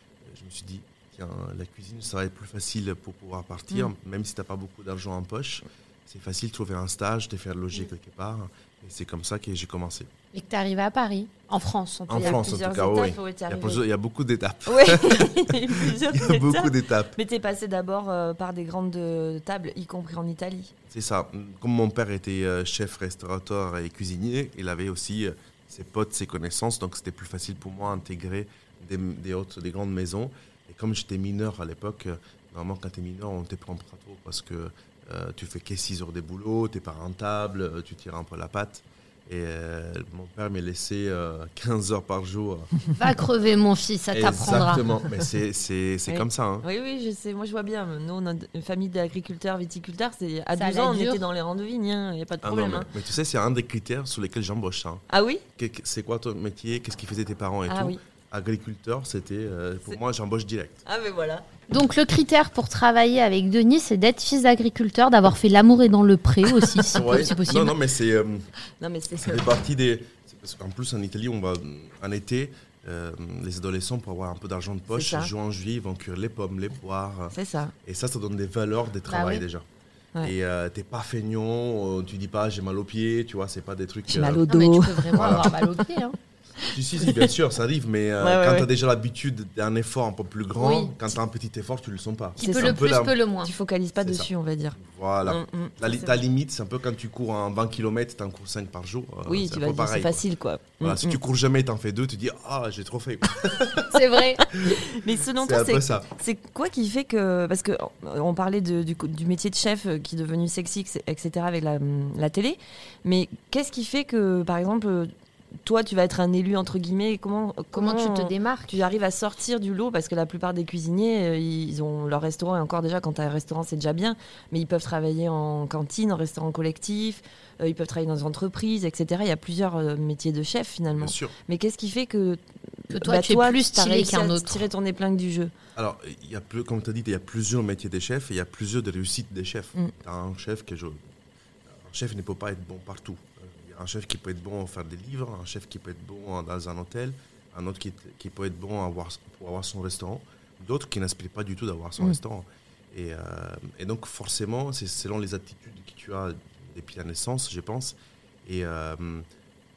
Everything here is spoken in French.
je me suis dit, Mm. tiens, la cuisine, ça va être plus facile pour pouvoir partir, même si t'as pas beaucoup d'argent en poche. c'est facile de trouver un stage, de faire loger Mm. quelque part. Et c'est comme ça que j'ai commencé. Et que tu arrives à Paris, en France, on peut En Il y a dire. France, en tout plusieurs cas, étapes oui. où t'es Il y a, arrivé. plusieurs- il y a beaucoup d'étapes. Oui, il y a eu plusieurs Il y a beaucoup étapes. d'étapes. Mais t'es passé d'abord euh, par des grandes euh, tables, y compris en Italie. C'est ça. Comme mon père était euh, chef restaurateur et cuisinier, il avait aussi euh, ses potes, ses connaissances, donc c'était plus facile pour moi d'intégrer des, des hautes, des grandes maisons. Et comme j'étais mineur à l'époque, euh, normalement quand tu es mineur, on te prend pas trop parce que euh, tu fais que 6 heures de boulot, tu pas rentable, euh, tu tires un peu la patte. Et euh, mon père m'a laissé euh, 15 heures par jour. Va crever, mon fils, ça t'apprendra. Exactement, mais c'est- c'est c'est Oui. comme ça. hein. Oui, oui, je sais. Moi, je vois bien. Nous, on a une famille d'agriculteurs, viticulteurs. C'est à Ça 12 la ans, on dure. était dans les rangs de vigne. Il n'y a pas de Ah non, problème. mais, hein. mais tu sais, c'est un des critères sur lesquels j'embauche. hein. Ah oui Que- que- c'est quoi ton métier, qu'est-ce qu'ils faisaient tes parents et Ah tout. oui. Agriculteur, c'était euh, pour C'est- moi j'embauche direct. Ah mais voilà. Donc le critère pour travailler avec Denis, c'est d'être fils d'agriculteur, d'avoir fait l'amour et dans le pré aussi, si Ouais. c'est possible. Non non mais c'est euh, Non mais c'est ça fait partie des c'est parce qu'en plus en Italie on va en été euh, les adolescents pour avoir un peu d'argent de poche C'est ça. juin juillet ils vont cuire les pommes les poires euh, c'est ça. et ça ça donne des valeurs des travail oui. déjà. Ouais. Et euh, t'es pas feignant, euh, tu dis pas j'ai mal aux pieds, tu vois, c'est pas des trucs. J'ai euh, mal au Non, mais dos. tu peux vraiment Voilà. avoir mal au pied. hein. Si, si, si, bien sûr, ça arrive, mais euh, Ouais, ouais, quand ouais. t'as déjà l'habitude d'un effort un peu plus grand, Oui. quand t'as un petit effort, tu le sens pas. Qui Qui C'est peut un le peu plus, la- peut le moins. Tu focalises pas C'est ça. dessus, on va dire. Voilà. Mm, mm, La, ça, li- c'est ta vrai. limite, c'est un peu quand tu cours en 20 km, t'en cours 5 par jour. euh, Oui, c'est tu un vas peu dire c'est quoi. facile quoi. Voilà, Mm, si mm. tu cours jamais et t'en fais deux, tu dis Ah, j'ai trop fait. quoi. C'est vrai. Mais selon C'est toi, un c'est peu ça. C'est quoi qui fait que. Parce que euh, on parlait de- du, co- du métier de chef euh, qui est devenu sexy, ex- etc., avec la, hum, la télé. Mais qu'est-ce qui fait que, par exemple, euh, toi, tu vas être un élu, entre guillemets et Comment, Comment tu te euh, démarques tu arrives à sortir du lot parce que la plupart des cuisiniers, euh, ils ont leur restaurant et encore déjà quand tu as un restaurant c'est déjà bien, mais ils peuvent travailler en cantine, en restaurant collectif, euh, ils peuvent travailler dans des entreprises, etc. Il y a plusieurs euh, métiers de chef finalement. Bien sûr. Mais qu'est-ce qui fait que, Que toi, tu es plus t'as stylé réussi à qu'un autre. Tirer ton épingle du jeu. Alors, il y a plus, comme tu as dit, il y a plusieurs métiers des chefs et il y a plusieurs de réussites des chefs. Mm. T'as un chef qui est jaune. Un chef ne peut pas être bon partout. Euh, Il y a un chef qui peut être bon à faire des livres, un chef qui peut être bon dans un hôtel, un autre qui, est- qui peut être bon à avoir, pour avoir son restaurant, d'autres qui n'aspirent pas du tout d'avoir son Mm. restaurant. Et, euh, et donc, forcément, c'est selon les attitudes que tu as depuis la naissance, je pense. Et euh,